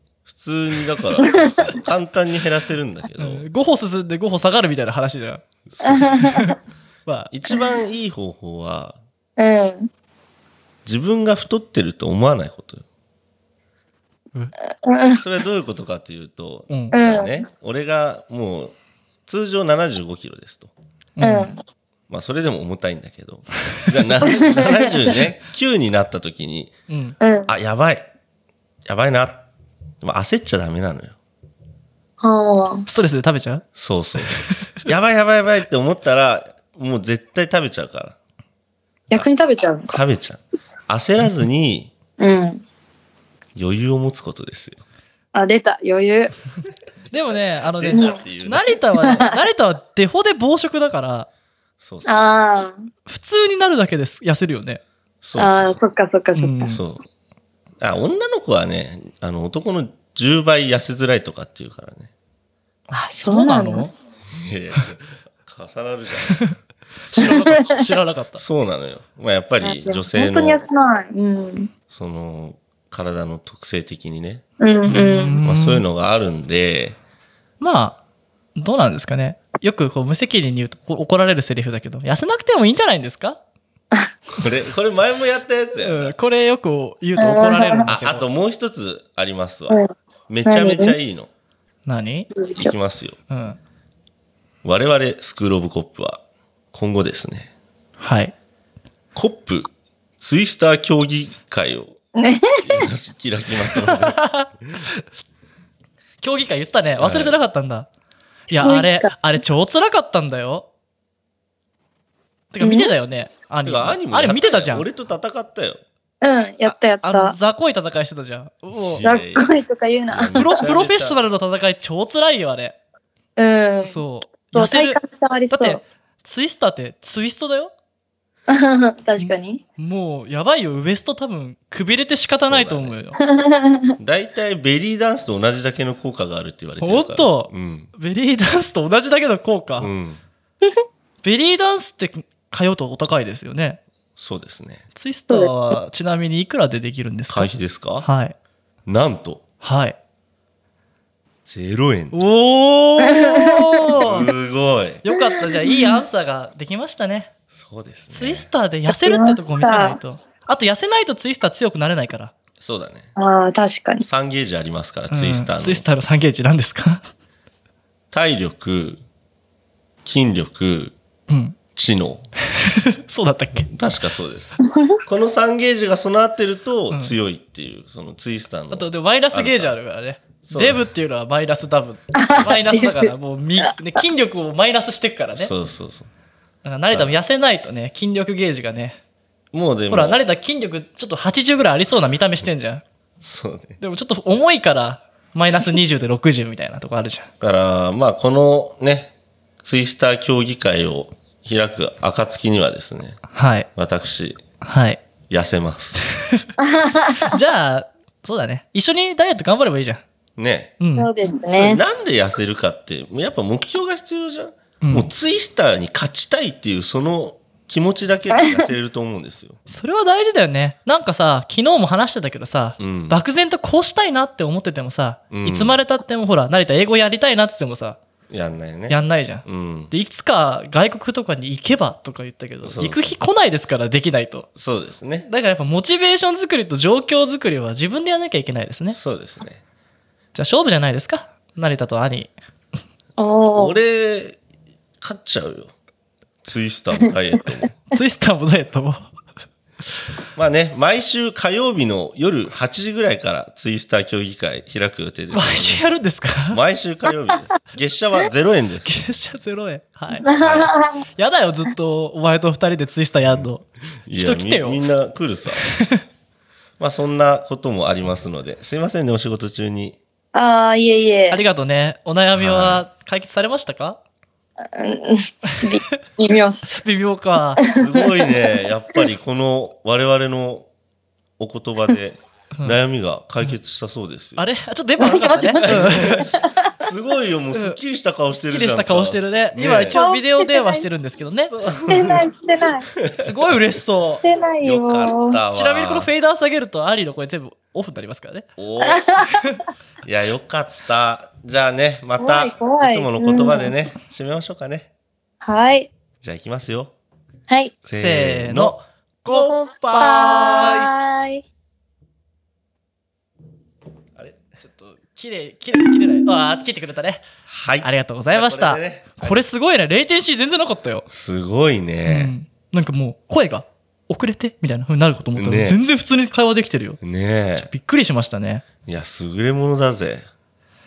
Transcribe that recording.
普通にだから簡単に減らせるんだけうど、ん、?5 歩進んで5歩下がるみたいな話だ よ。まあ、一番いい方法はうん。自分が太ってると思わないことようん。それはどういうことかというと、うん。うんまあね、俺がもう通常75キロですと。ううんん。まあそれでも重たいんだけど。じゃあな70ね、9になった時に、うん。うん。あ、やばい。やばいな。まあ、焦っちゃダメなのよ。はストレスで食べちゃうそうそう。やばいやばいやばいって思ったら、もう絶対食べちゃうから。あ。逆に食べちゃうの食べちゃう。焦らずにうん。余裕を持つことですよ。あ、出た。余裕。でもね、あのね出、たっていうね。成田はね、成田はデフォで暴食だから、そうそう。あ普通になるだけです痩せるよね。そあ。うそうああ、そっかそっかそっうかん。そう。あ、女の子はね、あの、男の10倍痩せづらいとかっていうからね。あ、そうなのいやいや重なるじゃん。知らなかった。知らなかっ た。そうなのよ。まあ、やっぱり女性本当にの痩、せない。うん。その、体の特性的にね、うんうん。まあ、そういうのがあるんで、まあ、どうなんですかね。よくこう無責任に言うとこ怒られるセリフだけど、痩せなくてもいいんじゃないんですか、これ、これ前もやったやつや。うん、これよく言うと怒られるんだあけ、ど。あともう一つありますうわん。めちゃめちゃいいの。何どうでいしょきうますよ。うん。我々、スクールオブコップは、今後ですね、はい。コップ、ツイスター競技会をね開きますので。 競技会言ってたね。忘れてなかったんだ。い、や、そうあでれすか、あれ超辛かったんだよ。てか見てたよね、アニてメ。かあ兄もやったよれ見てたじゃん。俺と戦ったよ。 うん、やったやっあの、た。雑魚い戦いしてたじゃん。もうい、やざっこいとか言うな。プロ、プロフェッショナル。ルの戦い超辛いよ、あれ。うん。そう、そう。痩せ体る。感伝わりそだう。って、ツイスターってツイストだよ。 確かに。もう、やばいよ。ウエスト多分、くびれて仕方ないと思うよ。 大体ベリーダンスと同じだけの効果があるって言われてるから。おっとうん。ベリーダンスと同じだけの効果。うん。ベリーダンスって通うとお高いですよね。そうですね。ツイスターはちなみにいくらでできるんですか会費ですかはい。なんと、はい。 0円。お ーすごい。よかった。じゃあ、いいアンサーができましたね。そうですね。ツイスターで痩せるってとこ見せないと。あと、痩せないとツイスター強くなれないから。そうだね。ああ、確かに。 3ゲージありますから、ツイスターうの。んツイスターの3ゲージ何ですか体力、筋力、うん。知能。そうだったっけ確かそうです。 この3ゲージが備わってると強いっていう、そのツイスターの。あと、でもマイナスゲージあるからね。そうだデブっていうのはマイナス ダブ。マイナスだから、もうみ、ね、筋力をマイナスしてくからね。そうそうそう。だから成田も痩せないとね、筋力ゲージがね。もうでも、ほら、成田筋力ちょっと80ぐらいありそうな見た目してんじゃん。そうね。でもちょっと重いから、マイナス20で60みたいなとこあるじゃん。だから、まあ、このね、ツイスター競技会を開く暁にはですね、はい。私、はい。痩せ ます。じゃあ、そうだね。一緒にダイエット頑張ればいいじゃん。ね。うん。そうですそれね。なんで痩せるかって、やっぱ目標が必要じゃん。うんもうツイスターに勝ちたいっていう、その気持ちだけで痩せれると思うんです よ。それは大事だよね。なんかさ、昨日も話してたけどさ、うん漠然とこうしたいなって思っててもさ、うんいつまでたってもほら、成田英語やりたいなって言ってもさ、やんないね。やんないじゃん。うん。で、いつか外国とかに行けばとか言ったけど、そう行く日来ないですから、できないと。そうですね。だからやっぱモチベーション作りと状況作りは自分でやらなきゃいけないですね。そうですね。じゃあ勝負じゃないですか成田と兄。おお。俺、勝っちゃうよ。ツイスターもダイエットも。ツイスターもダイエットも。 まあね、毎週火曜日の夜8時ぐらいからツイスター競技会開く予定です。毎週やるんですか毎週火曜日です。月謝は0円です。月謝0円。 はい。はやだよ、ずっとお前と二人でツイスターや んの。いや人来てよみ。みんな来るさ。 まあそんなこともありますので、すいませんね、お仕事中に。ああ、いえいえあ。りがとうね。お悩みは解決されましたか微妙っす。微妙 か。すごいね、やっぱりこの我々のお言葉で悩みが解決したそうですよ。 あれちょっと電波悪かったね。すごいよ、もうすっきりした顔してうんるじきゃりん。した顔してるね。ね今一応ビデオ電話してるんですけど ね。してない、してない。しすごい嬉しそてないよ。よかったわ。う。ちなみにこのフェーダー下げるとアリーの声全部オフになりますからね。お ーいや、よかった。じゃあね、また、怖いい怖いつもの言葉でね、締めましょうかね。はい。じゃあ、いきますよ。はい。せーの。ココンンパイ。イあれちょっと。綺麗、綺麗、綺麗ない。ああ、切ってくれたね。はい。ありがとうございました。これでねこれすごいね。レイテンシー全然なかったよ。すごいうね。ん。なんかもう声が遅れてみたいな風になるかと思ったら、ね全然普通に会話できてるよ。ねびっくりしましたね。え。いや、優れものだぜ。